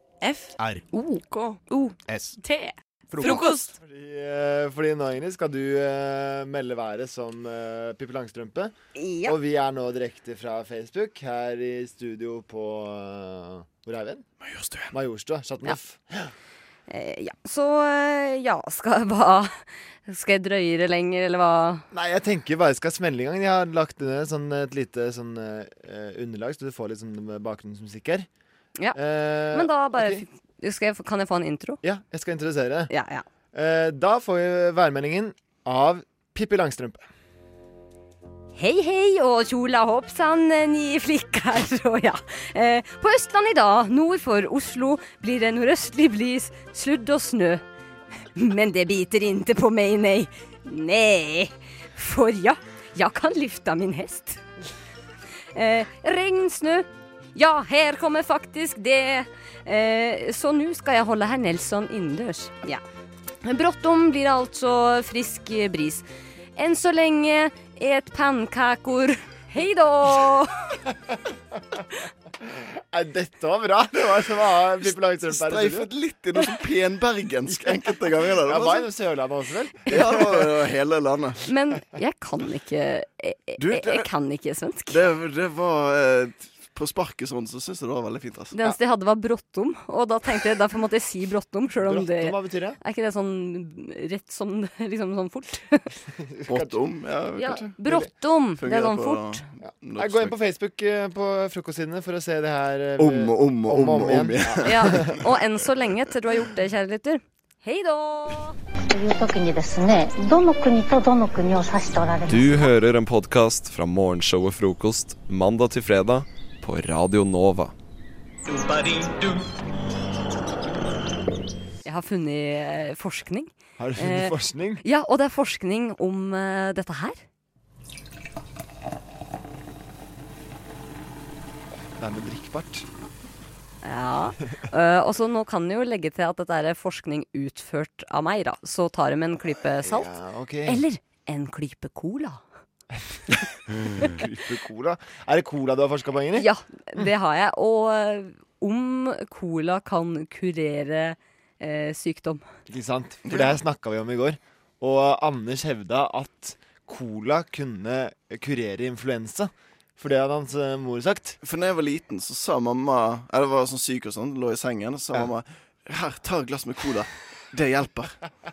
F-R-O-K-O-S-T. Frokost. Fordi, eh, fordi nå, Ingrid, skal du eh, melde været som eh, Pippi Langstrømpe. Ja. Og vi er nå direkte fra Facebook, her i studio på eh, Hvor er vi? Majorstua. Majorstua, Chateauneuf. Eh, ja. Så eh, ja, skal jeg hva Skal jeg drøyere lenger, eller hva? Nei, jeg tenker bare jeg skal smelle i gang. Jeg har lagt ned sånn, et lite sånn, eh, underlag, så du får litt sånn bakgrunnsmusikk her. Ja. Eh, Men da bare ok. skal jeg, Kan jeg få en intro? Ja, jeg skal introdusere. Ja, ja. Eh, da får vi værmeldingen av Pippi Langstrømpe. Hei, hei, og tjola hoppsann, ni flikker, og ja. Eh, på Østlandet i dag, nord for Oslo, blir det nordøstlig bris, sludd og snø. Men det biter inte på meg, nei. Nei. For ja, jeg kan lyfta min hest. Eh, regn, snø. Ja, her kommer faktisk det. Eh, så nå skal jeg holde herr Nelson innendørs. Ja. Bråttom blir det altså frisk bris. Enn så lenge et pannkaker. Hei da! Nei, dette var bra. Det var som å ha Pippi Langstrømpe her i studio. Streifet litt i noe sånn penbergensk enkelte ganger. Ja, Der. Det var var innom Sørlandet også, vel? sånn- Ja, det var jo hele landet. Men jeg kan ikke Jeg, Du, jeg, jeg det- kan ikke svensk. Det, det var eh, På sparket sånn, så syns jeg det var veldig fint. Altså. Det eneste jeg hadde, var Brottom, og da tenkte jeg derfor måtte jeg si Brottom. Selv om det, hva betyr det? Er ikke det sånn rett som liksom sånn fort? Bråttom. Ja, Ja, kanskje. Brottom. Det er Fungerer sånn på- fort. Ja. Nei, Gå inn på Facebook eh, på frokostsidene for å se det her. eh, Om og om og om og om igjen. Ja, og enn så lenge, til du har gjort det, kjære lytter. Hei da! という時にですねどの国とどの国を指しておられます Du hører en podkast fra morgenshowet Frokost mandag til fredag på Radio Nova. Jeg har funnet eh, forskning Har du funnet Eh, forskning? Ja, og det er forskning om eh, dette her. Det er med drikkbart. Ja. Eh, og så nå kan jeg jo legge til at dette er forskning utført av meg, da. Så tar jeg med en klype salt. Ja, ok. Eller en klype cola. Klype cola. Er det cola du har forska på, Ingrid? Ja, det har jeg. Og eh, om cola kan kurere eh, sykdom. Ikke sant? For det her snakka vi om i går. Og Anders hevda at cola kunne kurere influensa. For det hadde hans eh, mor sagt. For da jeg var liten, så sa mamma Jeg var sånn syk og sånn, lå i sengen, og så sa mamma Her, ta et glass med cola. Det hjelper.